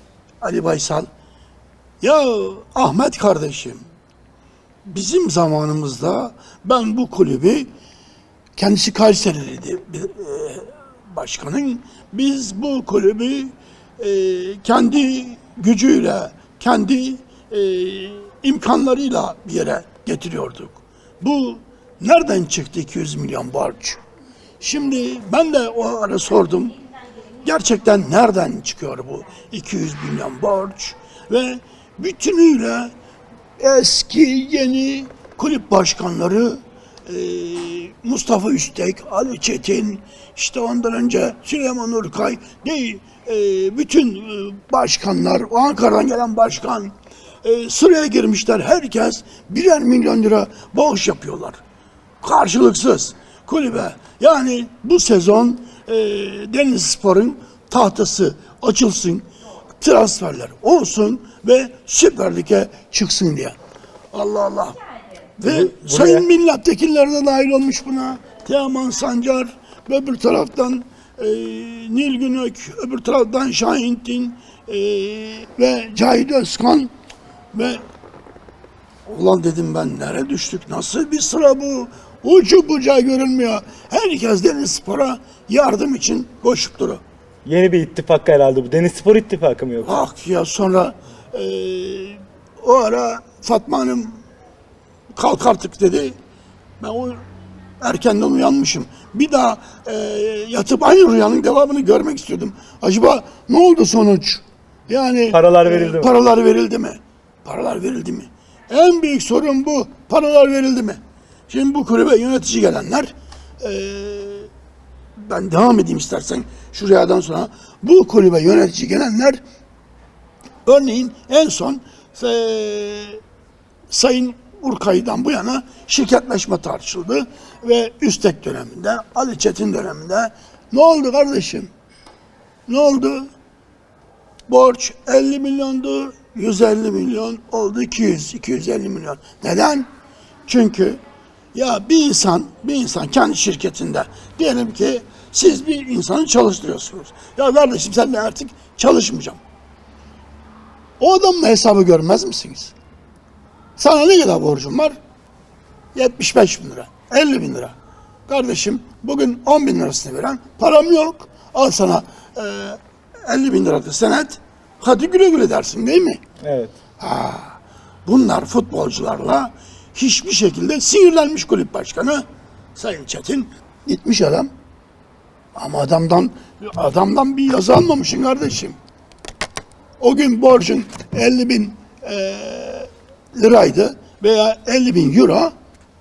Ali Baysal ya Ahmet kardeşim bizim zamanımızda ben bu kulübü kendisi Kayseriliydi e, başkanın. Biz bu kulübü e, kendi gücüyle, kendi e, imkanlarıyla bir yere getiriyorduk. Bu nereden çıktı 200 milyon borç? Şimdi ben de o ara sordum. Gerçekten nereden çıkıyor bu 200 milyon borç? Ve bütünüyle eski yeni kulüp başkanları e, Mustafa Üstek, Ali Çetin, işte ondan önce Süleyman Urkay değil, e, bütün e, başkanlar, o Ankara'dan gelen başkan sıraya girmişler. Herkes birer milyon lira bağış yapıyorlar. Karşılıksız kulübe. Yani bu sezon e, Deniz Spor'un tahtası açılsın, transferler olsun ve Süper Lig'e çıksın diye. Allah Allah. Ve Bu- sayın buraya- milletvekilleri de dahil olmuş buna. Teoman Sancar ve öbür taraftan e, Nil Günök, öbür taraftan Şahin Tin e, ve Cahit Özkan ve Ulan dedim ben nereye düştük? Nasıl bir sıra bu? Ucu bucağı görünmüyor. Herkes Deniz Spor'a yardım için koşup duruyor. Yeni bir ittifak herhalde bu. Deniz Spor ittifakı mı yok? Bak ya sonra eee, o ara Fatma Hanım kalk artık dedi. Ben o erkenden uyanmışım. Bir daha eee, yatıp aynı rüyanın devamını görmek istiyordum. Acaba ne oldu sonuç? Yani Paralar eee, verildi mi? Paralar verildi mi? Paralar verildi mi? En büyük sorun bu. Paralar verildi mi? Şimdi bu kulübe yönetici gelenler eee ben devam edeyim istersen şu rüyadan sonra bu kulübe yönetici gelenler örneğin en son eee, Sayın Urkay'dan bu yana şirketleşme tartışıldı ve Üstek döneminde, Ali Çetin döneminde ne oldu kardeşim? Ne oldu? Borç 50 milyondu, 150 milyon oldu 200, 250 milyon. Neden? Çünkü ya bir insan, bir insan kendi şirketinde diyelim ki siz bir insanı çalıştırıyorsunuz. Ya kardeşim sen ben artık çalışmayacağım. O adamla hesabı görmez misiniz? Sana ne kadar borcum var? 75 bin lira, 50 bin lira. Kardeşim bugün 10 bin lirasını veren param yok. Al sana e, 50 bin lira da senet. Hadi güle güle dersin değil mi? Evet. Bunlar futbolcularla hiçbir şekilde sinirlenmiş kulüp başkanı Sayın Çetin. Gitmiş adam. Ama adamdan adamdan bir yazı almamışsın kardeşim. O gün borcun 50 bin eee, liraydı veya 50 bin euro